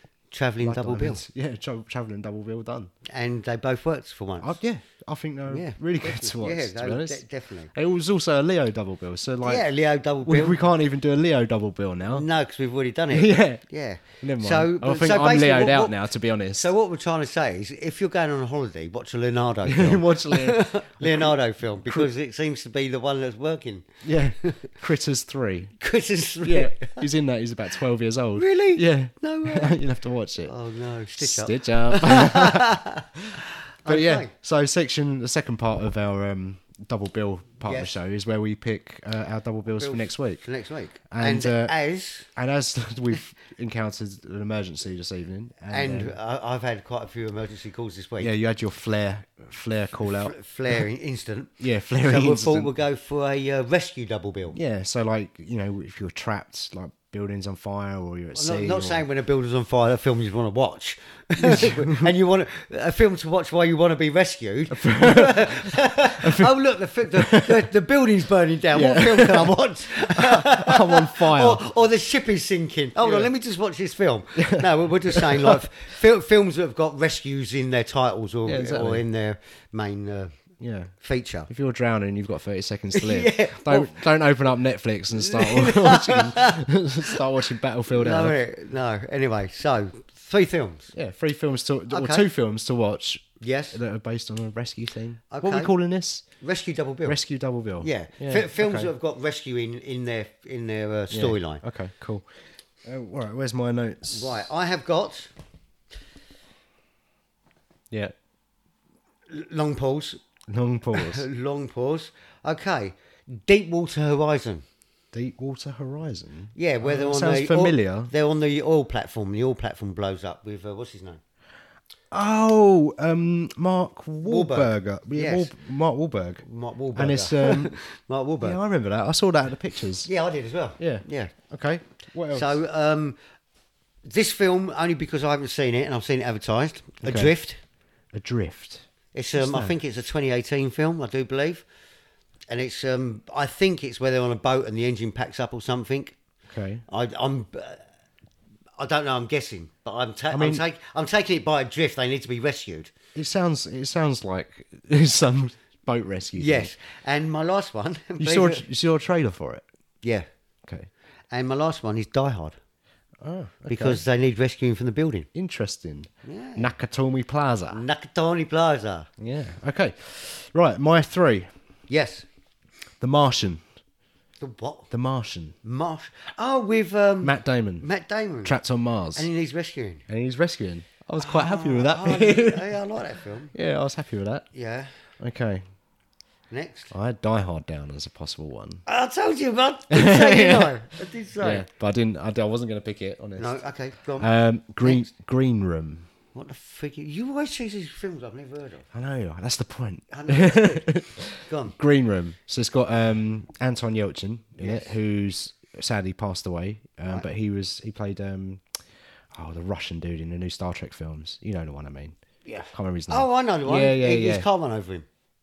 traveling Blood double bill, Diamonds. Yeah, tra- traveling double bill done. and they both worked for once. I, yeah, I think they're Yeah, really good to definitely. watch. Yeah, to they- be honest. de- definitely. It was also a Leo double bill, so like, yeah, Leo double we, bill. we can't even do a Leo double bill now. No, because we've already done it. Yeah. yeah. Never mind. So, I but- think so I'm basically Leo'd what- out what- now, to be honest. So what we're trying to say is, if you're going on a holiday, watch a Leonardo film, Watch Leo. Leonardo film, because it seems to be the one that's working. yeah, Critters Three. Christmas, Yeah, he's in that. He's about twelve years old. Really? Yeah. No way. You'll have to watch it. Oh no, stitch up. Stitch up. but yeah, Okay. so section the second part of our um, double bill part of the Yes. show is where we pick uh, our double bills for next week. For next week. And, And, uh, as And as we've encountered an emergency this evening, and, and uh, I, I've had quite a few emergency calls this week. yeah, you had your flare flare call out. Fl- flaring incident. Yeah, So flaring we thought incident. we'll go for a uh, rescue double bill. Yeah, so like you know, if you're trapped, like buildings on fire, or you're at I'm sea, not, not or- saying when a building's on fire, a film you want to watch, and you want to, a film to watch while you want to be rescued. oh look, the, fi- the, the the building's burning down. What Yeah. film can I watch? I'm on fire. Or, or the ship is sinking. Hold on, Yeah. let me just watch this film. No, we're- we're just saying like fil- films that have got rescues in their titles or, Yeah, or exactly. in their main uh, yeah. feature. If you're drowning, you've got 30 seconds to live. Yeah, don't don't open up Netflix and start watching start watching Battlefield. No, Earth. eh, no. Anyway, so three films. Yeah, three films to or Okay. two films to watch Yes, that are based on a rescue theme. What are we Okay. calling this? rescue double bill. Rescue Double Bill. Yeah, Fi films okay. that have got rescue in, in their in their uh, Yeah. storyline. Okay, cool. Uh, all right, where's my notes? Right, I have got Yeah, l- long pause, long pause. long pause. Okay, Deep Water Horizon. Deep Water Horizon. Yeah, where that they're on Oh, sounds the familiar. Oil, they're on the oil platform. The oil platform blows up with uh, what's his name? Oh, um, Mark Wahlberger. Wahlberg. Yeah, Yes. Wahl- Mark Wahlberg. Mark Wahlberg. And it's um, Mark Wahlberg. yeah, Yeah, I remember that. I saw that in the pictures. I did as well. Yeah. Oh. yeah. Okay. What else? So um, this film only because I haven't seen it and I've seen it advertised. Adrift. Adrift. It's um, I that? think it's a 2018 film, I do believe, and it's um, I think it's where they're on a boat and the engine packs up or something. Okay. I, I'm, uh, I don't know. I'm guessing, but I'm, ta- I mean- am take, I'm taking it by a drift. They need to be rescued. It sounds it sounds like some boat rescue. thing. Yes. And my last one. You believe saw it- you saw a trailer for it. Yeah. Okay. And my last one is Die Hard Oh, okay. because they need rescuing from the building. interesting. Nakatomi Plaza. Nakatani Plaza. Yeah. Okay. Right. My three. Yes. The Martian. The what? The Martian. Marsh. Oh, with um, Matt Damon. Matt Damon. Trapped on Mars. and And, he needs rescuing. he's rescuing. I was quite happy with Oh, that. yeah, I like that film. yeah, I was happy with that. Yeah. Okay. Next. I had Die Hard down as a possible one. Oh. I told you, bud. I did say, you know. I did say. Uh, Yeah, but I didn't. I, I wasn't going to pick it. Honest. No, okay, go on. Um, green Green Room. what the frig? You always choose these films I've never heard of. I know. That's the point. I know, it's good. go on. Green Room. So it's got um, Anton Yelchin in Yes. it, who's sadly passed away. Um, But he was he played um, oh the Russian dude in the new Star Trek films. You know the one I mean. Yeah. Can't remember his name. Oh, I know the one. Yeah, yeah, he, yeah. His car went over him.